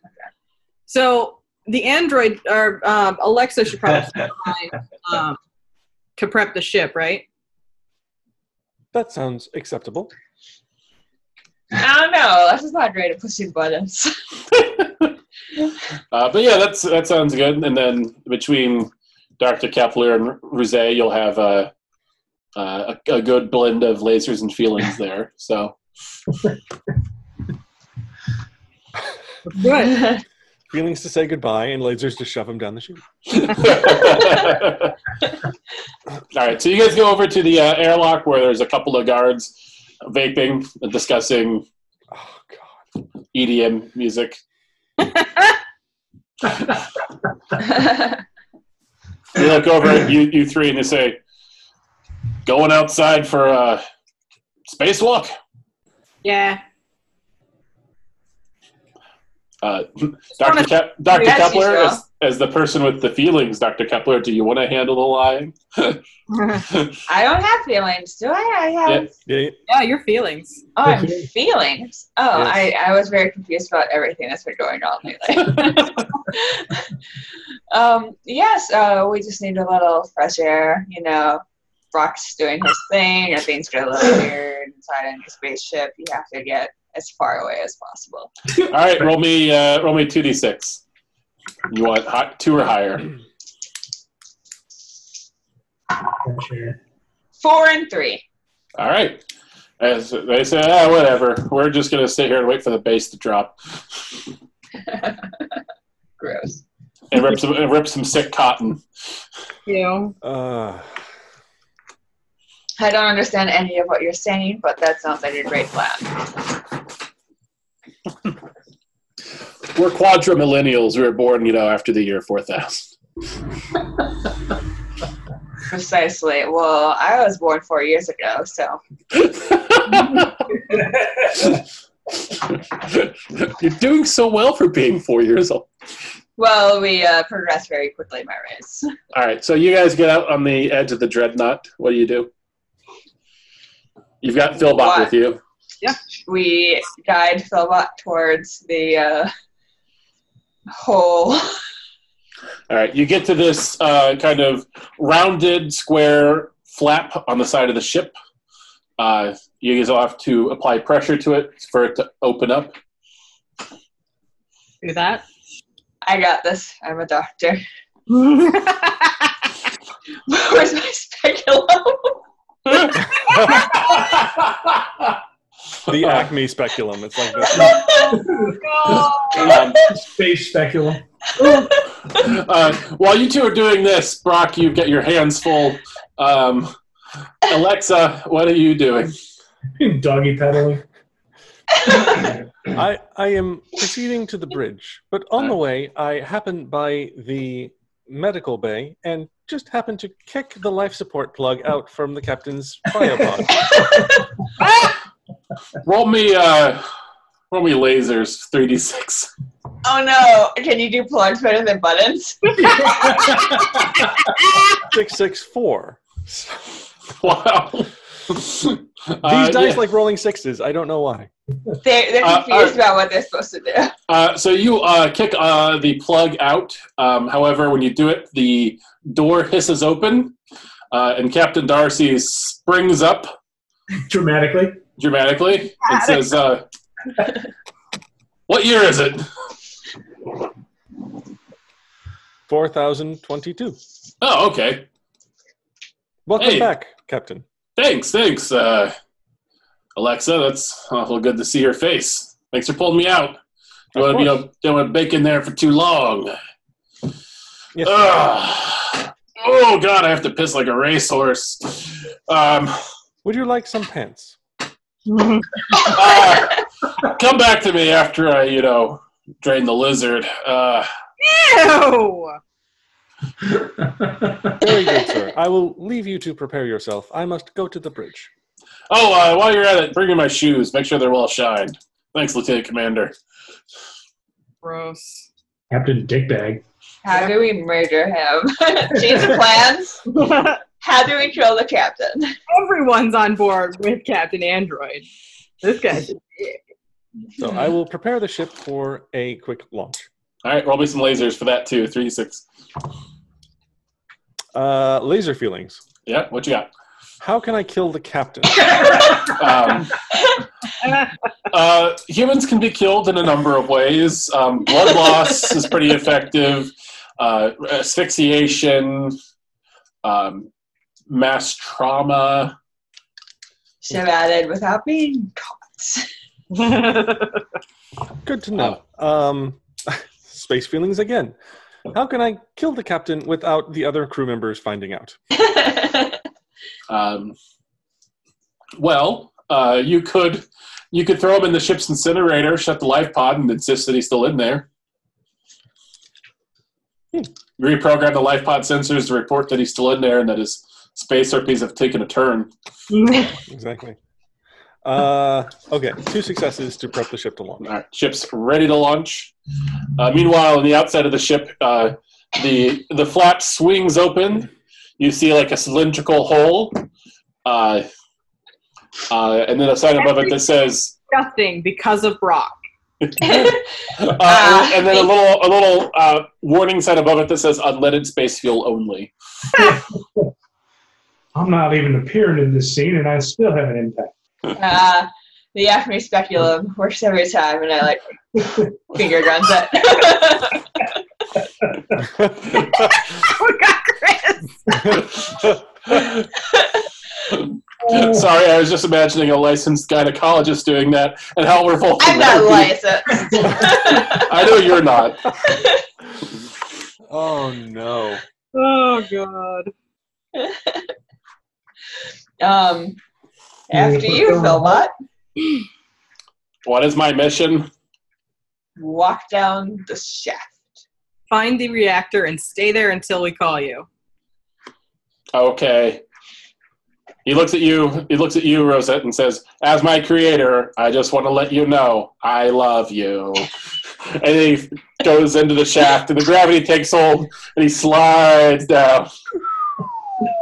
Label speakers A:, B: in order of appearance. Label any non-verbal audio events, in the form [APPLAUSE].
A: so the android or um, Alexa should probably keep in mind, um, to prep the ship, right?
B: That sounds acceptable.
C: I don't know. This is not great at pushing buttons.
D: Uh, but yeah, that's that sounds good. And then between Dr. Kepler and Rosé, you'll have uh, uh, a, a good blend of lasers and feelings there. So [LAUGHS]
A: Good.
B: Feelings to say goodbye and lasers to shove him down the chute.
D: all right, so you guys go over to the uh, airlock where there's a couple of guards vaping, and discussing
B: Oh, God.
D: EDM music. They look over at you, you three, and they say, "Going outside for a spacewalk."
A: Yeah.
D: Uh, Dr.
A: wanna-
D: Kep Dr.
C: Yes,
D: Kepler,
C: you
D: as, as the person with the feelings, Dr. Kepler, do you want to handle the lying?
C: [LAUGHS] I don't have feelings, do I? I have.
D: Yeah.
B: Yeah,
A: Yeah, your feelings.
C: Oh, I'm
E: Okay.
C: feelings. Oh, I, I was very confused about everything that's been going on lately. [LAUGHS] um, yes, uh, we just need a little fresh air. You know, Brock's doing his thing. and Things get a little weird inside any spaceship. You have to get as far away as possible.
D: All right, roll me, uh, roll me two d six. You want hi- two or higher?
C: Four and three.
D: All right. As they say, ah, whatever. We're just gonna sit here and wait for the base to drop
C: Gross.
D: and rip some and rip some sick cotton.
A: You.
B: Uh,
C: I don't understand any of what you're saying, but that sounds like a great plan.
D: We're quadrimillennials. We were born, you know, after the year four thousand.
C: Precisely. Well, I was born four years ago, so
D: [LAUGHS] You're doing so well for being four years old.
C: well, we uh, progressed very quickly in my race.
D: All right, so you guys get out on the edge of the dreadnought. What do you do? You've got Philbot
C: What?
D: with you.
C: we guide Philbot towards the uh, hole.
D: All right, you get to this uh, kind of rounded square flap on the side of the ship. Uh, you guys will have to apply pressure to it for it to open up.
F: Do
A: [LAUGHS]
F: that.
C: I got this. I'm a doctor. [LAUGHS]
F: Where's
C: Where's my speculum? [LAUGHS]
D: [LAUGHS]
B: The acme speculum. It's like this.
D: Um,
E: Space speculum.
D: [LAUGHS] uh, while you two are doing this, Brock, you've got your hands full. Um, Alexa, what are you doing?
E: Doggy pedaling.
B: I, I am proceeding to the bridge, but on the way, I happen by the medical bay and just happen to kick the life support plug out from the
D: [LAUGHS]
B: captain's firebox.
D: Roll me, uh, roll me lasers, three d six. [LAUGHS]
C: oh no! Can you do plugs better than
D: [LAUGHS]
C: buttons?
B: 664. These
D: Wow. Uh,
B: dice
D: yeah.
B: like rolling sixes. I don't know why.
C: They, they're
D: Uh,
C: confused about what they're supposed to do.
D: Uh, so you uh, kick uh, the plug out. Um, however, when you do it, the door hisses open, uh, and Captain Darcy springs up
E: Dramatically.
D: dramatically and says, uh, "What year is it?"
B: 4022.
D: Oh, okay.
B: Welcome
D: Hey.
B: back, Captain.
D: Thanks, thanks, uh, Alexa. That's awful good to see your face. Thanks for pulling me out. Don't
B: Of
D: want to be
B: course.
D: up, don't want to bake in there for too long.
B: Yes.
D: Ugh. Oh God, I have to piss like a racehorse. Um,
B: Would you like some pants?
D: [LAUGHS] uh, come back to me after I, you know, drain the lizard. Uh,
A: Ew!
B: Very good, sir. I will leave you to prepare yourself. I must go to the bridge.
D: oh, uh, while you're at it, bring in my shoes. Make sure they're well shined. Thanks, Lieutenant Commander.
A: Gross.
E: Captain Dickbag.
C: How do we murder him? [LAUGHS] Change of plans.
D: [LAUGHS]
C: How do we kill the captain?
A: Everyone's on board with Captain Android. This guy's
B: So I will prepare the ship for a quick launch.
D: All right, roll me some lasers for that too. Three six.
B: Uh, laser feelings.
D: Yeah, what you got?
B: How can I kill the [COUGHS] captain?
D: Um, uh, humans can be killed in a number of ways. Um, blood loss is pretty effective. Uh, asphyxiation, um, mass trauma.
C: Should have added without being caught.
B: Good to know. Um, [LAUGHS] space feelings again. How can I kill the captain without the other crew members finding out?
D: [LAUGHS] Um, well, uh, you could you could throw him in the ship's incinerator, shut the life pod, and insist that he's still in there. Reprogram the life pod sensors to report that he's still in there and that his space herpes have taken a turn.
B: Exactly. Uh, okay, two successes to prep the ship to launch. [LAUGHS]
D: All right, ship's ready to launch. Uh, meanwhile, on the outside of the ship, uh, the the flap swings open. You see like a cylindrical hole, uh, uh, and then a sign above it that says
A: disgusting because of Brock.
C: Ah.
D: uh, and then a little a little uh, warning sign above it that says unleaded space fuel only.
E: I'm not even appearing in this scene, and I still have an impact.
C: uh, the acme speculum works every time, and I like finger guns it.
A: [LAUGHS] Oh, God, Chris.
C: Oh.
D: Sorry, I was just imagining a licensed gynecologist doing that and how revolting.
C: [LAUGHS] I'm
D: that
C: not
D: would be.
C: licensed. [LAUGHS]
D: I know you're not.
B: oh no!
A: Oh, God.
C: um, after you, Philbot,
D: What is my mission?
C: walk down the shaft.
A: Find the reactor and stay there until we call you.
D: Okay. He looks at you. He looks at you, Rosette, and says, "As my creator, I just want to let you know I love you." [LAUGHS] And he goes into the shaft, and the gravity takes hold, and he slides down.